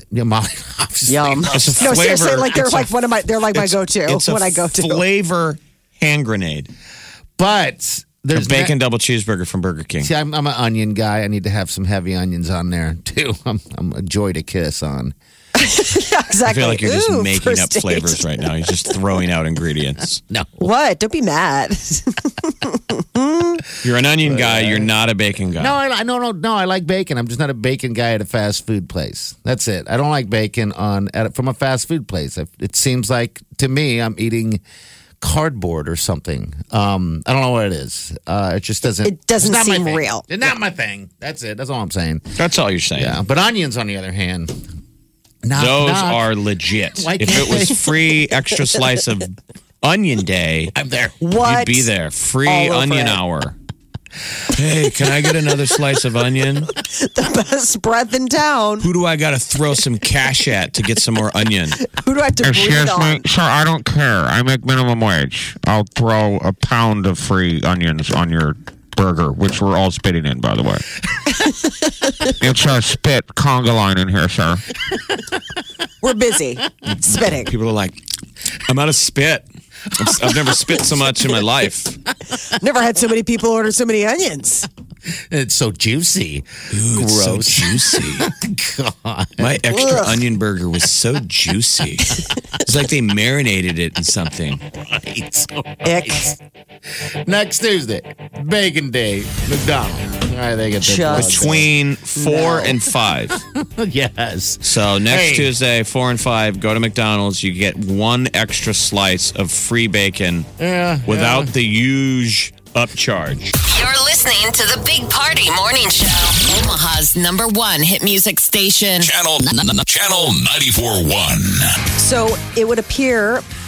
Yeah, Molly, obviously. yum. It's a No, flavor. seriously, like they're It's a- like one of my they're like my it's- go-to It's a when I go to. flavor hand grenade. But there's a bacon double cheeseburger from Burger King. See, I'm, I'm an onion guy. I need to have some heavy onions on there too. I'm, I'm a joy to kiss on. exactly. I feel like you're just Ooh, making up first date. flavors right now. You're just throwing out ingredients. No, What? Don't be mad. You're an onion guy. You're not a bacon guy. no, I, I- no, no, no. I like bacon. I'm just not a bacon guy at a fast food place. That's it. I don't like bacon on at, from a fast food place. It- It seems like to me I'm eating cardboard or something. Um, I don't know what it is. Uh, it just doesn't. It doesn't it's not my seem thing. real. It's not my thing. That's it. That's all I'm saying. That's all you're saying. Yeah, but onions on the other hand, knock, Those knock. are legit. Why If can't it was free extra slice of onion day, I'm there. What? you'd be there. Free All over onion it. hour. Hey, can I get another slice of onion? The best breath in town. Who do I got to throw some cash at to get some more onion? Who do I have to breathe Excuse on? me, sir. I don't care. I make minimum wage. I'll throw a pound of free onions on your burger, which we're all spitting in, by the way. it's a spit conga line in here, sir. We're busy spitting. People are like, I'm out of spit. I'm s- I've never spit so much in my life. Never had so many people order so many onions. It's so juicy. It's so Gross. juicy. God. My extra Ugh. onion burger was so juicy. It's like they marinated it in something. Oh, Right. Ick. Next Tuesday, Bacon Day, McDonald's. All right, they get their Just- Between four No. and five. plug. yes. So next Hey. Tuesday, four and five, go to McDonald's. You get one extra slice of free bacon Yeah, without the huge upcharge. You're listening to the Big Party Morning Show. Omaha's number one hit music station. Channel Channel 94.1. So it would appear